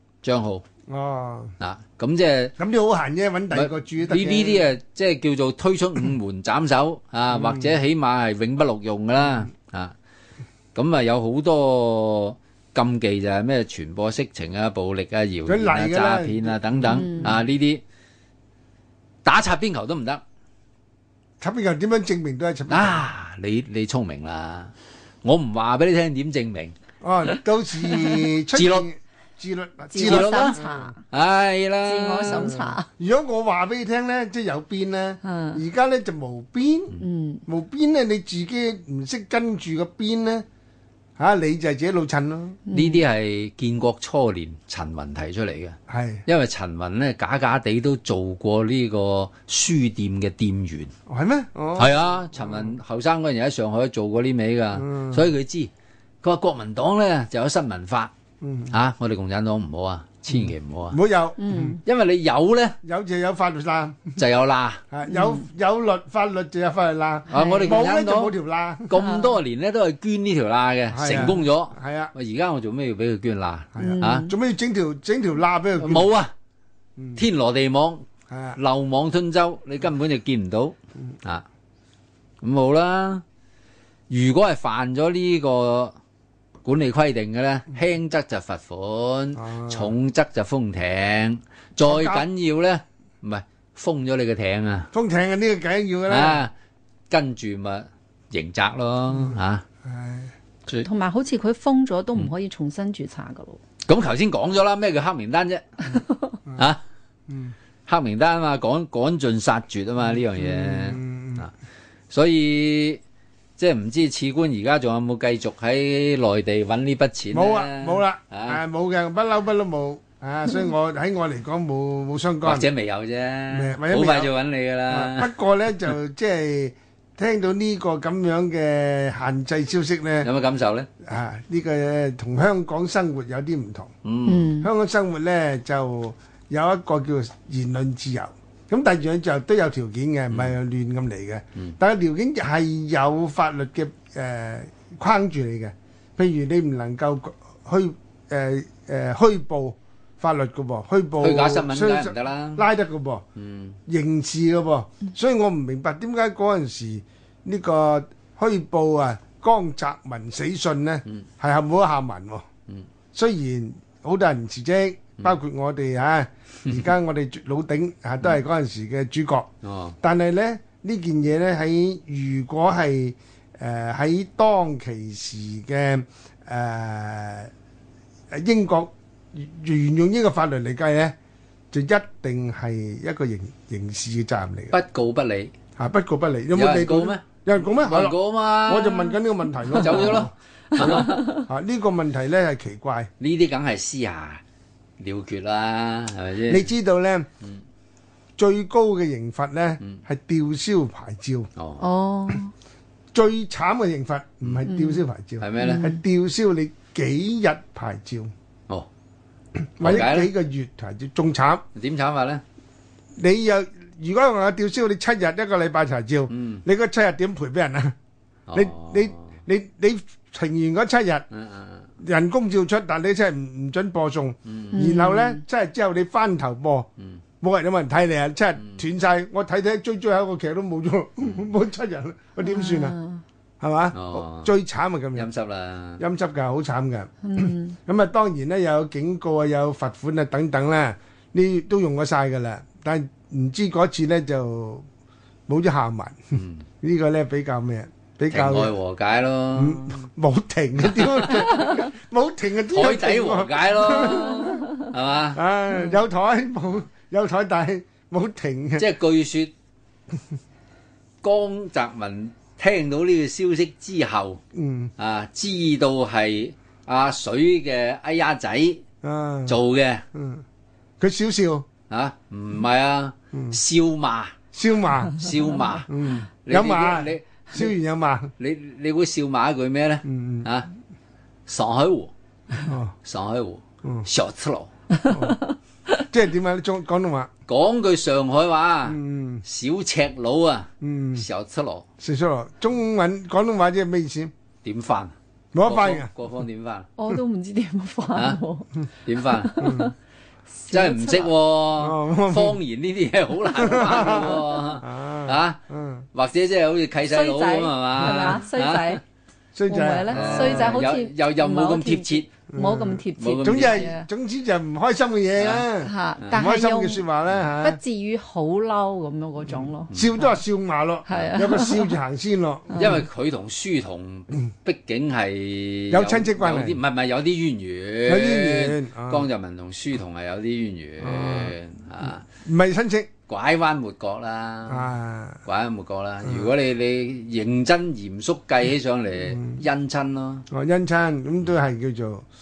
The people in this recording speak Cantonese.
帳號哦，啊，咁即係。咁你好閒啫，揾第二個住呢都得嘅呢啲啊，即係叫做推出五門 斬首啊，或者起碼係永不錄用噶啦啊。咁啊，有好多禁忌就係咩傳播色情啊、暴力啊、謠言啊、佢嚟㗎啦詐騙啊等等啊呢啲，打擦邊球都唔得插邊球點樣證明都係插邊球？啊！你你聰明啦，我唔話俾你聽點證明，哦，到時出自現律自律自自律我律啦審查，係啦，自我審查，如果我話俾你聽咧，即係有邊咧，嗯而家咧就無邊，嗯，無邊咧你自己唔識跟住個邊咧，嚇、你就係自己老襯咯，呢啲係建國初年陳雲提出嚟嘅。係因為陳雲咧假假地都做過呢個書店嘅店員，係咩？哦，係啊，陳雲後生嗰陣時喺上海都做過呢味㗎，嗯所以佢知。佢話國民黨咧就有新聞法，嗯啊，我哋共產黨唔好啊，千祈唔好啊唔，好有，嗯因為你 有咧有就有法律啦，就有啦。嚇、有有律法律就有法律啦，啊，我哋共冇咧產就冇黨條啦，咁多年咧都係捐呢條罅係啊 嘅，成功咗。係啊，喂，而家我做咩要俾佢捐罅係啊？做咩要整條整條罅俾佢？，冇啊，嗯天羅地網。係啊，漏網吞舟，你根本就見唔到啊！咁好啦，如果係犯咗呢個管理規定嘅咧，輕則就罰款，啊重則就封艇，再緊要咧，唔係封咗你個艇啊！封艇嘅呢個梗要嘅啦，啊，跟住咪刑責咯嚇。係同埋好似佢封咗都唔可以重新註冊噶咯。咁頭先講咗啦，咩叫黑名單啫？嗯啊，黑名單啊嘛，趕趕盡殺絕啊嘛呢樣嘢。啊嗯，所以即係唔知次官而家仲有冇繼續喺內地揾呢筆錢呢冇啊冇啦，啊嗯啊冇嘅，不嬲不嬲冇，啊，所以我喺我嚟講冇冇相或干。者未啊有未啫，或者未有啊好快就揾你噶啦。不過咧 就即係聽到呢個咁樣嘅限制消息咧，有乜 感受呢？啊呢、個同香港生活有啲唔同。嗯，嗯香港生活咧就有一個叫言論自由，咁但係言論自由都有條件嘅，唔係嗯亂咁嚟嘅。但係條件係有法律嘅誒、呃框住你嘅，譬如你唔能夠虛誒誒虛報法律嘅喎，虛報虛假新聞梗係相唔得啦。嗯拉得嘅噃，刑事嘅噃，所以我唔明白點解嗰陣時呢個虛報啊江澤民死訊呢嗯係冇得下文喎。雖然好多人辭職，嗯包括我哋 啊，而家我哋老頂啊都嗯係嗰陣時嘅主角，哦，但係呢呢件嘢呢，喺如果係誒喺當其時嘅誒誒英國沿用呢個法律嚟計呢，就一定係一個刑刑事嘅責任嚟嘅不告不理，嚇，不告不理。有有冇地人告告咩？？有人告咩？冇係人咯，告啊嘛。我就問緊呢個問題咯。 走咗咯。係咯，嚇呢個問題呢係奇怪。呢啲梗係私下了決啦，係咪先？你知道呢，嗯最高嘅刑罰呢係吊銷牌照，哦，哦，最慘嘅刑罰唔係吊銷牌照，嗯係咩呢？係吊銷你幾日牌照，哦，或點解者呢幾個月牌照，仲慘。點慘法呢？你又如果話我吊銷你七日一個禮拜牌照，嗯你嗰七日點賠俾人啊？哦你你你你停完嗰七日，嗯嗯人工照出，但你真係唔唔準播送。嗯然後呢，七日之後你翻頭播，冇人有冇人睇你啊？七嗯日斷晒，我睇睇追追下個劇都冇咗， 冇七日啦，我點算啊？係嘛哦？最慘啊咁嗯樣，陰濕啦。陰濕㗎，好慘㗎。咁啊，當然呢，又有警告啊，又有罰款啊等等啦，呢都用咗晒㗎啦。但係唔知嗰次呢就冇咗下文，嗯 呢個呢比較咩？比庭較外和解咯。冇停嘅點樣，冇停嘅點海樣底停和喎解 咯，係嘛？啊！有台冇有台，但係冇停嘅。即係據說江澤民聽到呢個消息之後，嗯啊，知道係阿水嘅哎呀仔啊，做嘅，嗯，佢少少啊，唔係啊，笑罵笑罵，笑罵，嗯，你有罵你笑完有罵，你你會笑罵一句咩咧？嗯啊，上海湖，哦，上海湖嗯，小赤佬，即係點啊？中廣東話，講句上海話，嗯小赤佬啊，嗯，小赤佬食出嚟，中文廣東話即係咩意思？點翻？冇得翻嘅，各方點翻？我哦都唔知點翻喎。點嗯翻？真係唔識哦喎，方言呢啲嘢好難翻嘅 喎，啊，嗯，或者即係好似契衰細佬仔咁係係咪嘛啊？？衰仔衰會唔會咧仔，？衰仔好有似又又冇咁貼切，冇咁貼切，冇咁總之係啊係總之就唔開心嘅嘢啦，嚇，唔但開心係嘅説又話嗯啦不嚇，至於好嬲咁樣嗰種咯。笑都係笑罵咯係，啊有個笑字行先咯，嗯因為佢同書童畢竟係嗯有親戚關係有啲唔係唔係有啲淵源，有淵源啊哦江澤民同書童係有啲淵源啊，唔係親戚拐彎抹角啦，啊，拐彎抹角啦。如果你你認真嚴肅計起上嗯嚟，恩親咯。哦，恩親咁都係叫做，